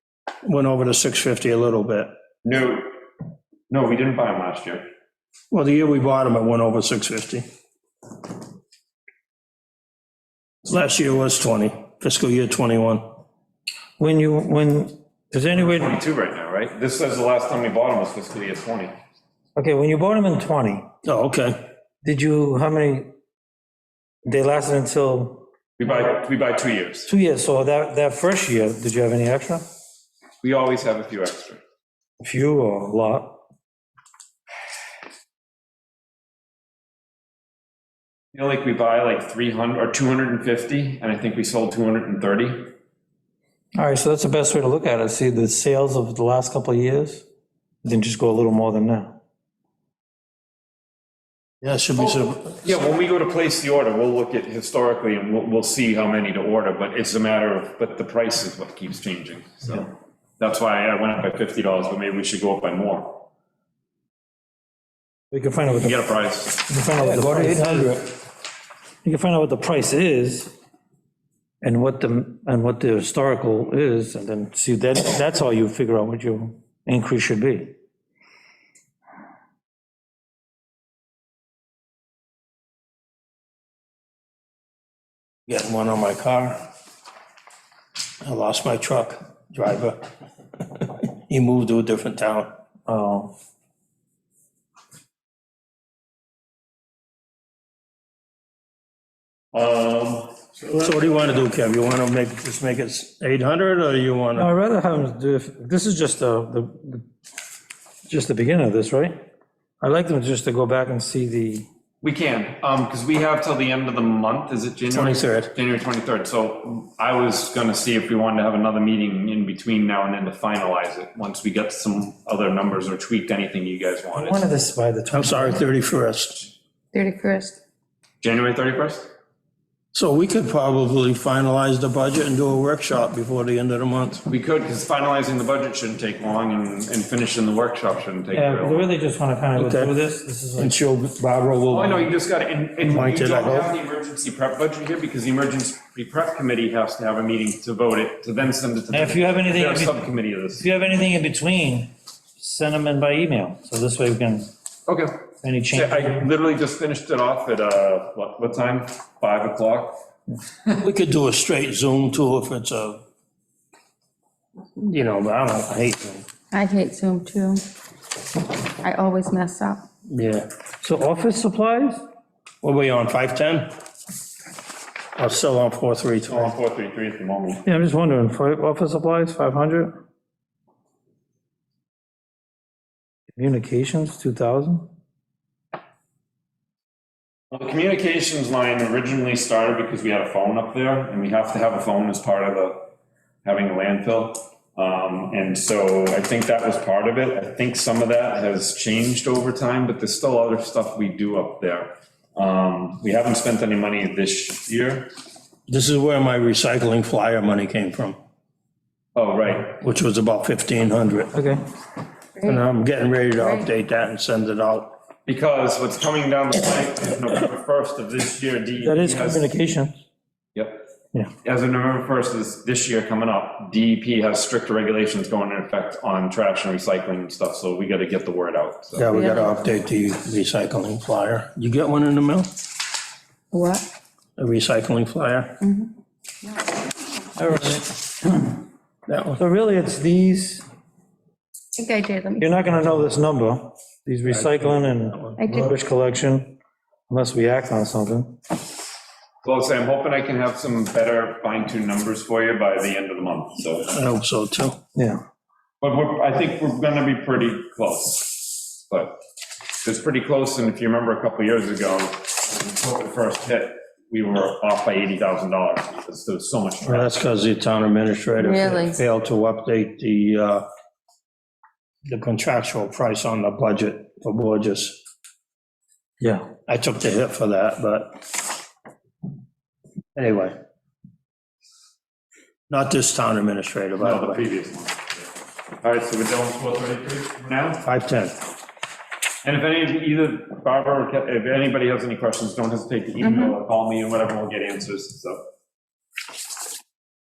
Went over to 650 a little bit. No, no, we didn't buy them last year. Well, the year we bought them, it went over 650. Last year was 20, fiscal year 21. When you, when, is there any way, Twenty-two right now, right? This says the last time we bought them was fiscal year twenty. okay, when you bought them in 20, Oh, okay. did you, how many, they lasted until We buy, we buy two years. two years, so that, that first year, did you have any extra? We always have a few extra. Few or a lot? You know, like we buy like three hundred or two hundred and fifty, and I think we sold two hundred and thirty. All right, so that's the best way to look at it, see the sales of the last couple of years, then just go a little more than that. Yeah, it should be, some- Yeah, when we go to place the order, we'll look at historically and we'll, we'll see how many to order, but it's a matter of, but the price is what keeps changing, so. That's why I went up by fifty dollars, but maybe we should go up by more. We can find out what the. You Get a price. You can find out what the go to price 800. is. You can find out what the price is and what the, and what the historical is, and then see, that, that's how you figure out what your increase should be. getting one on my car. I lost my truck driver. He moved to a different town. Um, Oh, Um, So what do you want to do, Kev? You want to make, just make it 800, or you want No, to? I'd rather have them do, if- this is just the, the- just the beginning of this, right? I'd like them just to go back and see the, We can, um, because we have till the end of the month, is it January? 23rd. January 23rd, so I was gonna see if we wanted to have another meeting in between now and then to finalize it, once we got some other numbers or tweaked anything you guys I wanted. wanted this by the I'm 20. sorry, 31st. 31st. January 31st? So we could probably finalize the budget and do a workshop before the end of the month. We could, because finalizing the budget shouldn't take long, and, and finishing the workshop shouldn't take Yeah, we real long. really just want to kind of Okay. go through this, this is like. And she'll, Barbara will. Oh, I know, you just gotta, and, and Mike, you did I don't have vote? the emergency prep budget here, because the emergency prep committee has to have a meeting to vote it, to then send it to. the- If you have anything- They're a Subcommittee of If this. you have anything in between, send them in by email, so this way we can, Okay. any change. Yeah, I literally just finished it off at, uh, what, what time? Five o'clock? We could do a straight Zoom too if it's a, you know, I don't, I hate Zoom. I hate Zoom too. I always mess up. Yeah. So office supplies? What are we on, 510? I'm still on Well, 432. four, three, three at the moment. Yeah, I'm just wondering, for office supplies, 500? Communications, 2,000? Well, the communications line originally started because we had a phone up there, and we have to have a phone as part of the, having a landfill. Um, and so I think that was part of it. I think some of that has changed over time, but there's still other stuff we do up there. Um, we haven't spent any money this year. This is where my recycling flyer money came from, Oh, right. which was about 1,500. Okay. And I'm getting ready to update that and send it out. Because what's coming down the pipe, November first of this year, DEP That is has- communications. Yep. Yeah. As of November 1st, this, this year coming up, DEP has stricter regulations going into effect on trash and recycling and stuff, so we gotta get the word out, so. Yeah, we gotta update the recycling flyer. You get one in the mail? What? A recycling flyer? All right. That one? So really, it's these, I think I did. Let me- you're not gonna know this number, these recycling I and did. rubbish collection, unless we act on something. Well, so I'm hoping I can have some better fine tuned numbers for you by the end of the month, so. I hope so too. Yeah. But we're, I think we're gonna be pretty close, but it's pretty close, and if you remember a couple years ago, when COVID first hit, we were off by $80,000, because there was so much Well, trash. that's because the town administrator Really? failed to update the, uh, the contractual price on the budget for Borges. Yeah. I took the hit for that, but anyway. Not this town administrator, by the No, the way. previous one. All right, so we're down to 433 now? 510. And if any, either Barbara, or Ke- if anybody has any questions, don't hesitate to email or call me and whatever, we'll get answers, so.